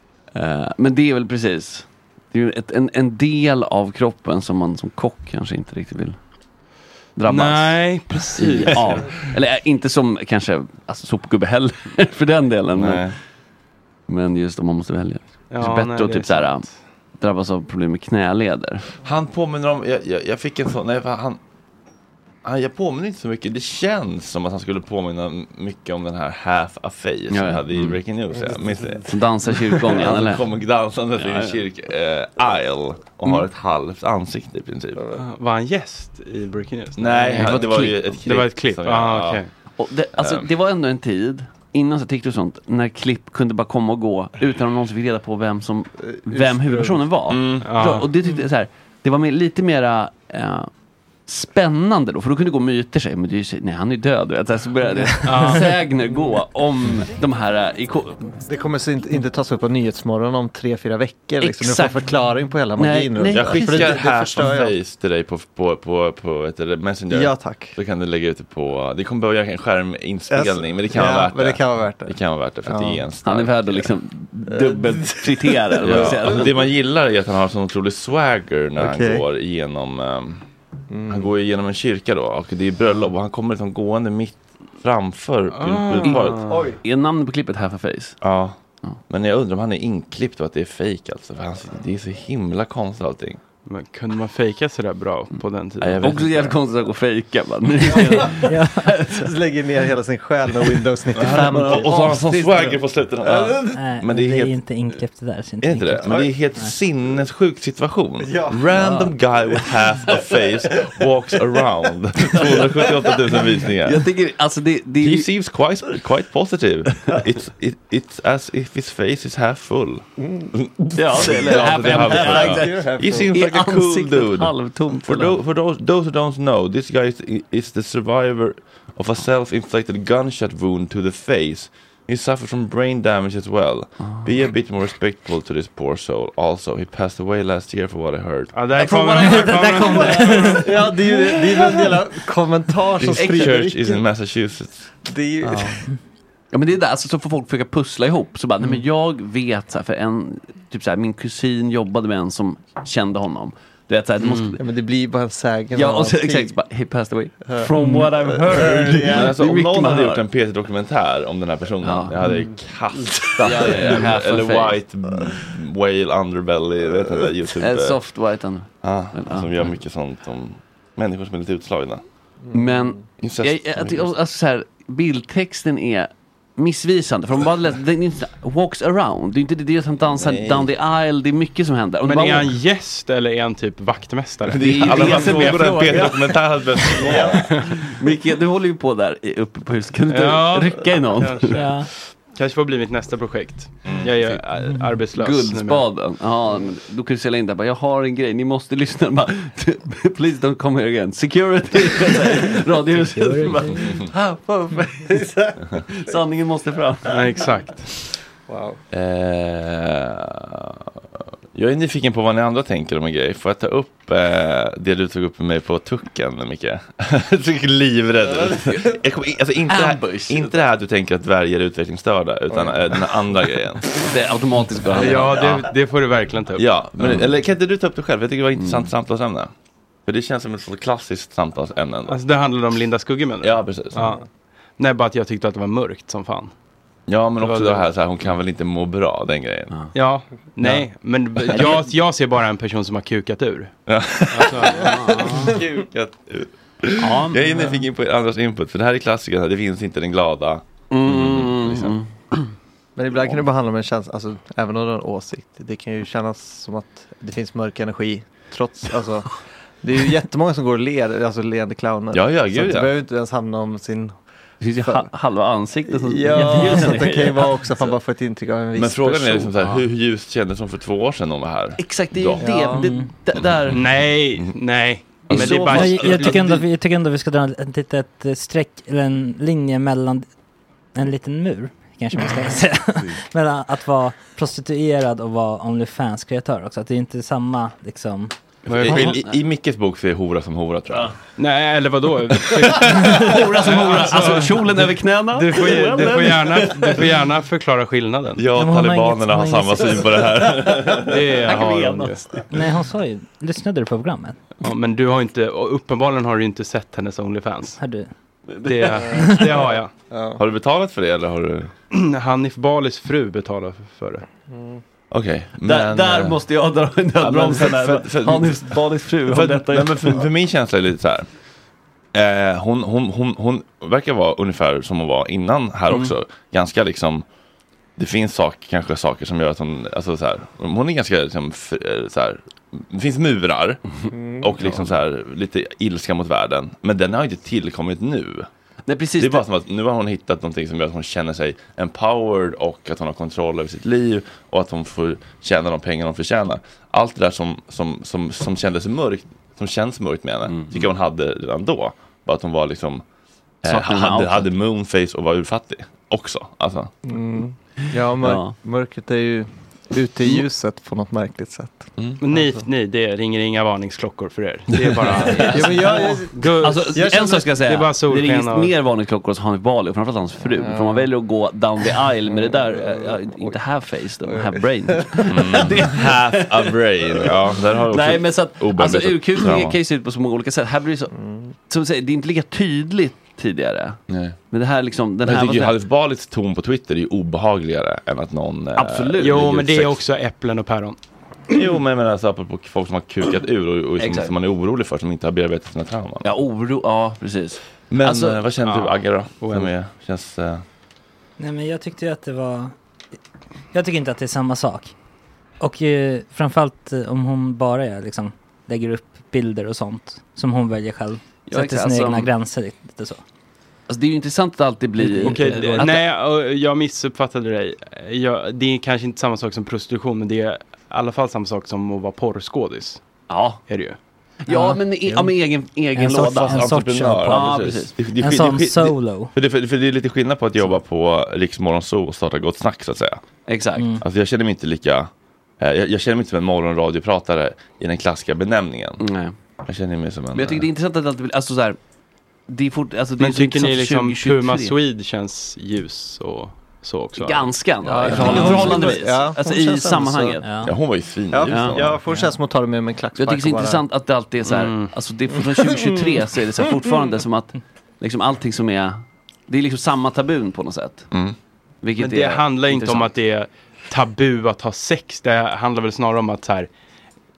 eh, men det är väl precis. Det är ju ett, en, en del av kroppen som man som kock kanske inte riktigt vill drabbas. Nej precis. I, av. Eller eh, inte som kanske alltså, sopgubbe heller för den delen. Men, Nej. men just om man måste välja. Ja, det är nej, bättre att det typ är så här, sant. drabbas av problem med knäleder. Han påminner om, jag, jag, jag fick en sån, nej, fan, han, han, jag påminner inte så mycket, det känns som att han skulle påminna mycket om den här Half a Face som Ja, vi ja. hade i Mm. Breaking News. Jag minns det. Som dansar i kyrkogången Han eller? som kommer dansandes i Ja, en ja. kyrk, eh, aisle och har ett halvt ansikte i princip. Var han gäst i Breaking News? Nej, Det var han- ett det var klipp. ju ett klipp. Det var ett klipp. som Ah, jag- ja. okej. Och det, alltså, det var ändå en tid, innan så här TikTok och sånt, när klipp kunde bara komma och gå utan att någon fick reda på vem, som, vem huvudpersonen var. Förstår du? Och det tyckte jag så här, det var mer, lite mera eh, spännande då, för då kunde det gå myter, så här, men det är ju, så- nej han är ju död. du vet. Så här, Så började sägner gå om de här, eh, iko- Det kommer så inte, inte tas upp på Nyhetsmorgon om tre, fyra veckor. Liksom. Du får Exakt. förklaring på hela Nej, magin. runt nej, det. Jag För det- skickar det Half a förstör jag. Face till dig på, på, på, på ett, eller Messenger. Ja, tack. Så kan du lägga ut det på, det kommer behöva göra en skärminspelning, men det kan ja, vara värt men det. det kan vara värt det. Det kan vara värt det för att det är en han är stark värd att liksom dubbelfritera. eller vad man Ja. säger. Det man gillar är att han har sån otrolig swagger när han Okej. går igenom ehm, Mm. Han går ju igenom en kyrka då och det är bröllop och han kommer liksom gående mitt framför Ah. brudparet. Är namnet på klippet Half a Face? Ja. Men jag undrar om han är inklippt och att det är fejk alltså. För han, det är så himla konstigt allting. Men kunde man fejka sådär bra på den tiden? Nej, jag vet Också jävligt konstigt att fejka. bara, nu- Lägger ner hela sin själ med Windows 95. Och, och så har han sån swagger på slutet. Ja. Nej, Men det är helt- inte inklippt det där. så Är det inte det? inklippt. Men det är helt sinnessjuk situation. Ja. Random guy with half a face walks around. 278 000 visningar. Jag tycker, alltså det, det är He ju- seems quite quite positive. It's it, it's as if his face is half full. Ja, det, eller, Ja, half det är half empty. empty. Exakt. He seems I like a cool ansiktet dude. halvtomt. For, tho- for those, those who don't know, this guy is, is the survivor of a self-inflicted gunshot wound to the face. He suffered from brain damage as well. Be a bit more respectful to this poor soul. Also, he passed away last year for what I heard. Ja, där kom den. Där kom det. Ja, det är ju det, det är någon jävla kommentar som This sprider church is rycket. in Massachusetts. Det är ju, Ja, men det är där, alltså, så får folk försöka pussla ihop. Så bara, nej, Mm. men jag vet, så här, för en, typ så här, min kusin jobbade med en som kände honom. Du vet, så här, det måste, Mm. ja, men det blir ju bara en sägen. ja, av och så, allting. typ. exakt, så bara, he passed away. From what I've heard. Men alltså, Mm. Det är om någon mycket man hade hör. gjort en PT-dokumentär om den här personen, Ja. jag hade kastat Ja, ja, ja. en, Half a eller face. White Whale Underbelly, vet du, där Eh, YouTube, soft white and... ah, ja. som gör mycket sånt om människor som är lite utslagna. Men Incest. jag, jag, jag, alltså, så här, bildtexten är missvisande. För om man bara läser, den är inte så här, walks around. Det är inte det, det är att han dansar Nej. down the aisle. Det är mycket som händer. Om Men det bara är han gäst eller är han typ vaktmästare? Det är ju Alla de det här som är frågorna en frågan. PT-dokumentär hade behövt Micke, du håller ju på där i- uppe på huset. Kan du inte Ja. rycka i någon? Ja. Kanske får bli mitt nästa projekt. Jag är ju ar- arbetslös. numera. typ Guldspaden. Ja, men då kan du sälja in det. Bara, Jag har en grej, ni måste lyssna. Bara, Please don't come here again. Security. Radiohuset. Bara, "Ah, fan, fan." Sanningen måste fram. Ja, exakt. Wow. Eh, jag är nyfiken på vad ni andra tänker om en grej. Får jag ta upp eh, det du tog upp med mig på tucken, Micke? Du ser livrädd ut. Jag kommer in- Alltså, inte, det här, inte det här att du tänker att dvärgar är utvecklingsstörda, utan eh, den här andra grejen. Det är automatiskt går Ja, det, det får du verkligen ta upp. Ja, men, Mm. eller kan inte du ta upp det själv? Jag tycker det var ett intressant samtalsämne. För det känns som ett sånt klassiskt samtalsämne. ändå. Alltså det handlade om Linda Skugge menar du? Ja, precis. Ja. Nej, bara att jag tyckte att det var mörkt som fan. Ja, men Det också var det här, så här, hon kan väl inte må bra, den grejen. Ja, nej, men b- jag, jag ser bara en person som har kukat ur. Alltså, Kukat ur. Jag är nyfiken på andras input, för det här är klassikern, det finns inte den glada. Mm, Liksom. Men ibland kan det bara handla om en känsla, alltså även om det är en åsikt. Det kan ju kännas som att det finns mörk energi trots, alltså. Det är ju jättemånga som går och ler, alltså leende clowner. Ja, ja, gud, så att det ja. behöver inte ens handla om sin... Det finns ju ha- halva ansiktet som Ja, så att det kan ju vara också att man bara får ett intryck av en viss mm. Men frågan person. är liksom så här, hur ljust kändes hon för två år sedan hon var här? Exakt, det är ju Ja. det. det, det där. Mm. Nej, Mm. nej. Men det så är bara... fall- Jag, jag, tycker ändå, att vi- jag tycker ändå att vi ska dra ett litet eh, streck, eller en linje mellan en liten mur, kanske man ska säga. mellan att vara prostituerad och vara Onlyfans-kreatör också. Att det är inte samma liksom... I, i, i Mickes bok så är hora som hora tror jag. Nej, eller vadå? Hora som hora. Alltså kjolen över knäna. Du får, ju- du, får gärna, du får gärna förklara skillnaden. Jag Men och hon har talibanerna inget- har hon har samma inget syn på det här. Det har hon ju. Nej, hon sa ju... Lyssnade du på programmet? Ja, men du har inte, och uppenbarligen har du inte sett hennes Onlyfans. Har du? Det, det har jag. Har du betalat för det eller har du? Hanif Balis fru betalar för det. Okej. Där, där eh, måste jag dra men nödbromsen. för- för- för- där. Hanifs Balis fru För, har detta nej, men för, för min känsla är lite så här. Eh, hon, hon, hon, hon verkar vara ungefär som hon var innan här Mm. också. Ganska liksom. Det finns sak, kanske saker som gör att hon, alltså så här, hon är ganska liksom, f- eh, så här, det finns murar och liksom så här, lite ilska mot världen. Men den har inte tillkommit nu. Nej precis. Det är bara som att nu har hon hittat någonting som gör att hon känner sig empowered och att hon har kontroll över sitt liv och att hon får tjäna de pengar hon förtjänar. Allt det där som, som, som, som kändes mörkt, som känns mörkt med henne, Mm. tycker jag hon hade redan då. Bara att hon var liksom, eh, Saknade hade, outlet. hade moonface och var urfattig också. Alltså. Mm. Ja, mörk, Ja. mörkret är ju ute i ljuset på något märkligt sätt. Men ni, ni, det ringer inga varningsklockor för er. Det är bara... Ja, men jag, jag, Go- Alltså, Jag känner- en sak ska jag säga. det är bara solsken det rings och- mer varningsklockor hos Hanif Bali och framförallt hans fru. För man väljer att gå down the aisle med det där, eh, ja, inte half face, utan half brain. Half a brain. Ja, där har du också Nej men så att, alltså obearbetat urkukning trauma. kan ju se ut på så många olika sätt. Här blir det så, som du säger, det är inte lika tydligt tidigare. Nej. Men det här liksom, den Men jag här... tycker ju var- Halif Balis ton på Twitter är ju obehagligare än att någon... eh, Absolut. Jo, men det är sex- också äpplen och päron. Jo, men jag menar alltså, apropå folk som har kukat ur och, och som, Exakt. som man är orolig för, som inte har bearbetat sina trauman. Ja, oro, ja precis. Men Alltså, eh, vad känner du ja. Agge då? Oh, Som ja. är, känns, eh, Nej men jag tyckte ju att det var... Jag tycker inte att det är samma sak. Och eh, framförallt eh, om hon bara är, liksom, lägger upp bilder och sånt som hon väljer själv. Ja, Sätter exakt, sina alltså- egna gränser lite så. Alltså det är ju intressant att det alltid blir... Okej, det- att, nej, och jag missuppfattade dig. Jag, det är kanske inte samma sak som prostitution, men det är i alla fall samma sak som att vara porrskådis. Ja, Är det ju. ja men i- ja, med egen, egen En sorts- låda. en sorts entreprenör. köpa. Ja, precis. Det, det, En det- sån det- solo. För det, för, för det är lite skillnad på att jobba på Riksmorgon Zoo och starta Gott Snack så att säga. Exakt. Mm. Alltså jag känner mig inte lika, eh, jag, jag känner mig inte som en morgonradiopratare i den klassiska benämningen. Nej. Jag känner mig som en... Men jag tycker det är intressant att det alltid blir, alltså såhär, det är fort, alltså det är Men så tycker ni intressant liksom 2023. Puma Swede känns ljus och så också? Ganska, ja, ja. förhållandevis. Ja, alltså hon i känns ändå sammanhanget. Ja. eh, ja, hon var ju svinljus. jag, hon. jag får en känsla som att ta det med en klackspark. Jag tycker det är och bara- Mm. intressant att det alltid är såhär, alltså det är från Mm. 2023 så är det så här, fortfarande som att liksom allting som är, det är liksom samma tabun på något sätt. Mm. Vilket Men det är handlar inte om intressant. att det är tabu att ha sex. Det handlar väl snarare om att så här,